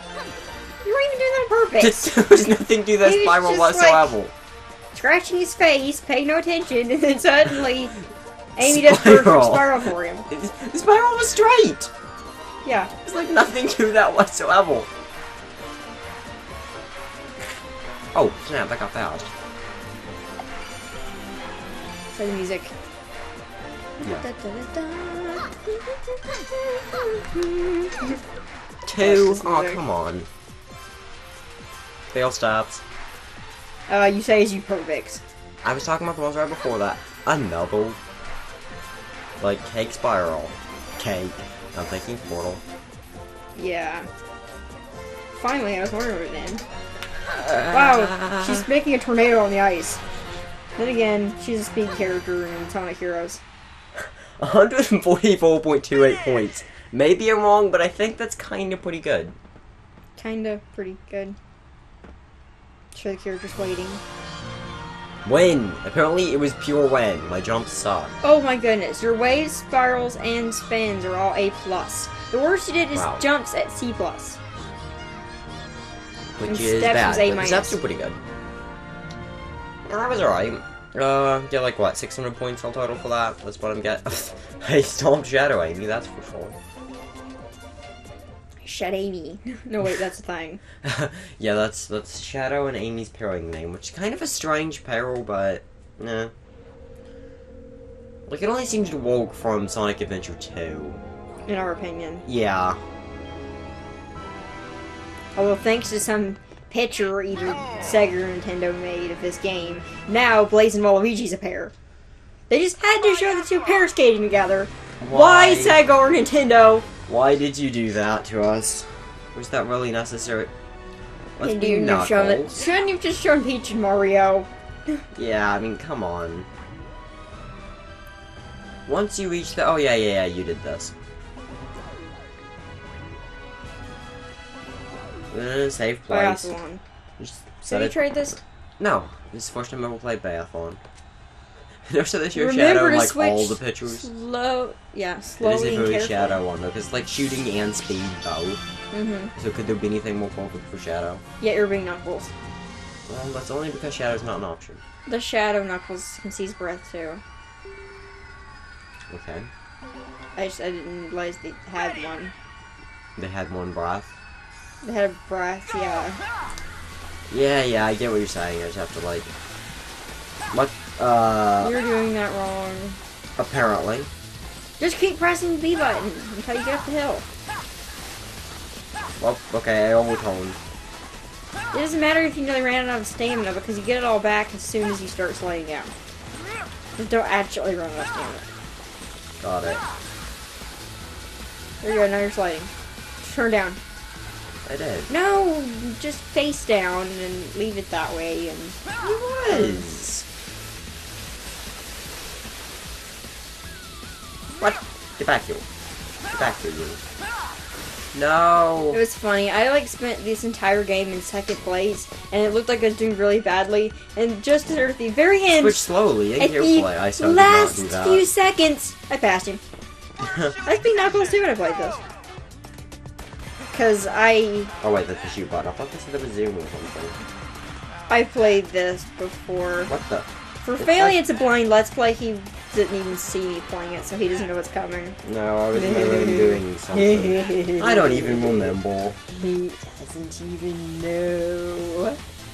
You weren't even doing that on purpose. there was nothing to that He spiral just, like- whatsoever. Scratching his face, paying no attention, and then suddenly Amy does perfect Spiral. spiral for him. The spiral was straight! Yeah. There's like nothing to that whatsoever. Oh, snap, that got fast. Play the music. Yeah. Two? Oh, come on. Fail stops. Uh, you say as you perfect. I was talking about the ones right before that. Another. Like, cake spiral. Cake. I'm thinking portal. Yeah. Finally, I was wondering what it meant. Wow, she's making a tornado on the ice. Then again, she's a speed character in Sonic Heroes. 144.28 points. Maybe I'm wrong, but I think that's kind of pretty good. Kinda pretty good. Sure, the character's waiting. When? Apparently it was pure when. My jumps suck. Oh my goodness, your waves, spirals, and spins are all A plus. The worst you did is Wow. jumps at C plus. Which And is steps bad, was A but minus. that's still pretty good. Well, that was alright. Uh, get like what, 600 points all total for that? That's what I'm getting. I stopped Shadow Amy, that's for sure. Shadamy. no wait, that's a thing. yeah, that's that's Shadow and Amy's pairing name, which is kind of a strange pair, but nah. Like it only seems to work from Sonic Adventure 2. In our opinion. Yeah. Although thanks to some picture either Sega or Nintendo made of this game, now Blaze and Waluigi's a pair. They just had to show the two pairs skating together. Why, Sega or Nintendo? Why did you do that to us? Was that really necessary? Let's be you shown. Knuckles. Shouldn't you've just shown Peach and Mario? Yeah, I mean, come on. Once you reach the- oh yeah, yeah, yeah, you did this. Uh, save place. Biathlon. Just you it. trade this? No, this is the first time I ever played Biathlon. Notice that they show Remember Shadow in like all the pictures. Slow, yeah, It is slowly a very. Shadow one though, because it's like shooting and speed both. Mm-hmm. So could there be anything more perfect for Shadow? Yeah, Irving Knuckles. Well, that's only because Shadow's not an option. The Shadow Knuckles can seize breath too. Okay. I just I didn't realize they had one. They had one breath. They had a breath, yeah. Yeah, yeah, I get what you're saying. I just have to like. What? Uh, You're doing that wrong. apparently. Just keep pressing the B button until you get up the hill. Well, okay, I overtoned. It doesn't matter if you nearly ran out of stamina because you get it all back as soon as you start slowing down. Just don't actually run out of stamina. Got it. There you go, now you're sliding. Turn down. I did. No, just face down and leave it that way and It was. What? Get back here. Get back here, you. No. It was funny. I like spent this entire game in second place, and it looked like I was doing really badly. And just at the very end, Switch slowly at the I so not last few seconds, I passed him. I beat Knuckles too when I played this. Cause I oh wait, that's the shoot button. I thought they said it was zoom or something. I played this before. What the? For It's failing, like- it's a blind let's play. He didn't even see me playing it, so he doesn't know what's coming. No, I was in my room doing something. I don't even remember. He doesn't even know.